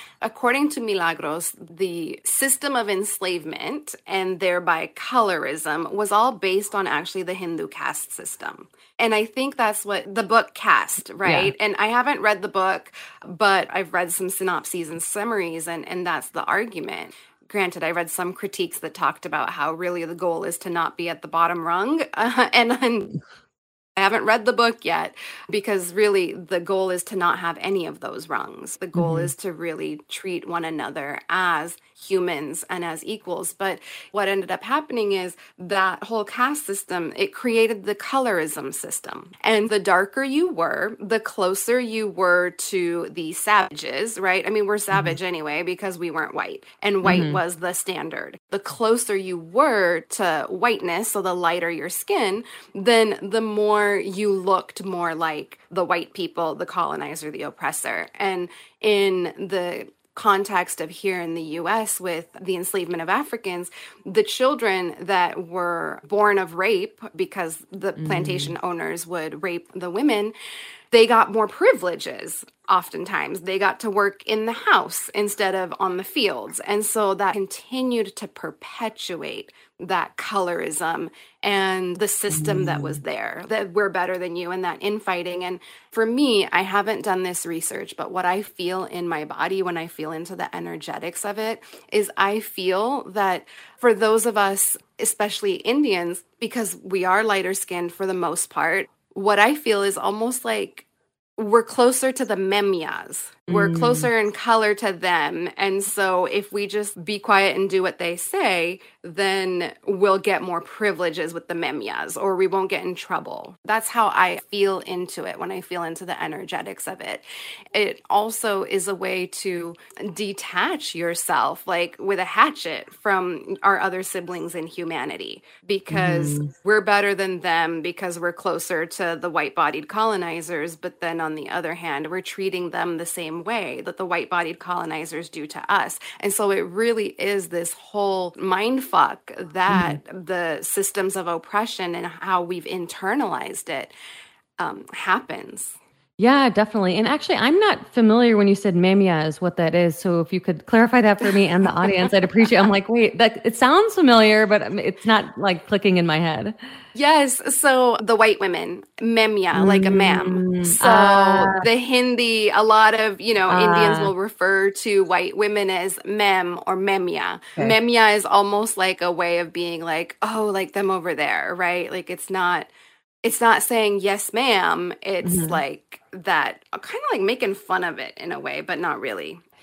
According to Milagros, the system of enslavement and thereby colorism was all based on actually the Hindu caste system. And I think that's what the book Caste, right? Yeah. And I haven't read the book, but I've read some synopses and summaries, and, and that's the argument granted, I read some critiques that talked about how really the goal is to not be at the bottom rung. Uh, and, and I haven't read the book yet because really the goal is to not have any of those rungs. The goal mm-hmm. is to really treat one another as humans and as equals. But what ended up happening is that whole caste system, it created the colorism system. And the darker you were, the closer you were to the savages, right? I mean, we're mm-hmm. savage mm-hmm. anyway because we weren't white, and white mm-hmm. was the standard. The closer you were to whiteness, so the lighter your skin, then the more more you looked more like the white people, the colonizer, the oppressor. And in the context of here in the US with the enslavement of Africans, the children that were born of rape, because the mm. plantation owners would rape the women, they got more privileges oftentimes. They got to work in the house instead of on the fields. And so that continued to perpetuate that colorism and the system that was there that we're better than you and that infighting. And for me, I haven't done this research, but what I feel in my body when I feel into the energetics of it is I feel that for those of us, especially Indians, because we are lighter skinned for the most part, what I feel is almost like we're closer to the memyas. We're mm. closer in color to them. And so if we just be quiet and do what they say, then we'll get more privileges with the memyas or we won't get in trouble. That's how I feel into it when I feel into the energetics of it. It also is a way to detach yourself, like with a hatchet, from our other siblings in humanity because mm. we're better than them because we're closer to the white bodied colonizers. But then on the other hand, we're treating them the same way that the white bodied colonizers do to us. And so it really is this whole mind fuck that mm-hmm. the systems of oppression and how we've internalized it um, happens. Yeah, definitely. And actually, I'm not familiar when you said memia is what that is. So if you could clarify that for me and the audience, I'd appreciate. I'm like, wait, that it sounds familiar, but it's not like clicking in my head. Yes. So the white women, memia, mm, like a ma'am. Mm, so uh, the Hindi, a lot of, you know, uh, Indians will refer to white women as mem or memia. Okay. Memia is almost like a way of being like, oh, like them over there, right? Like it's not it's not saying yes ma'am it's mm-hmm. like that kind of like making fun of it in a way but not really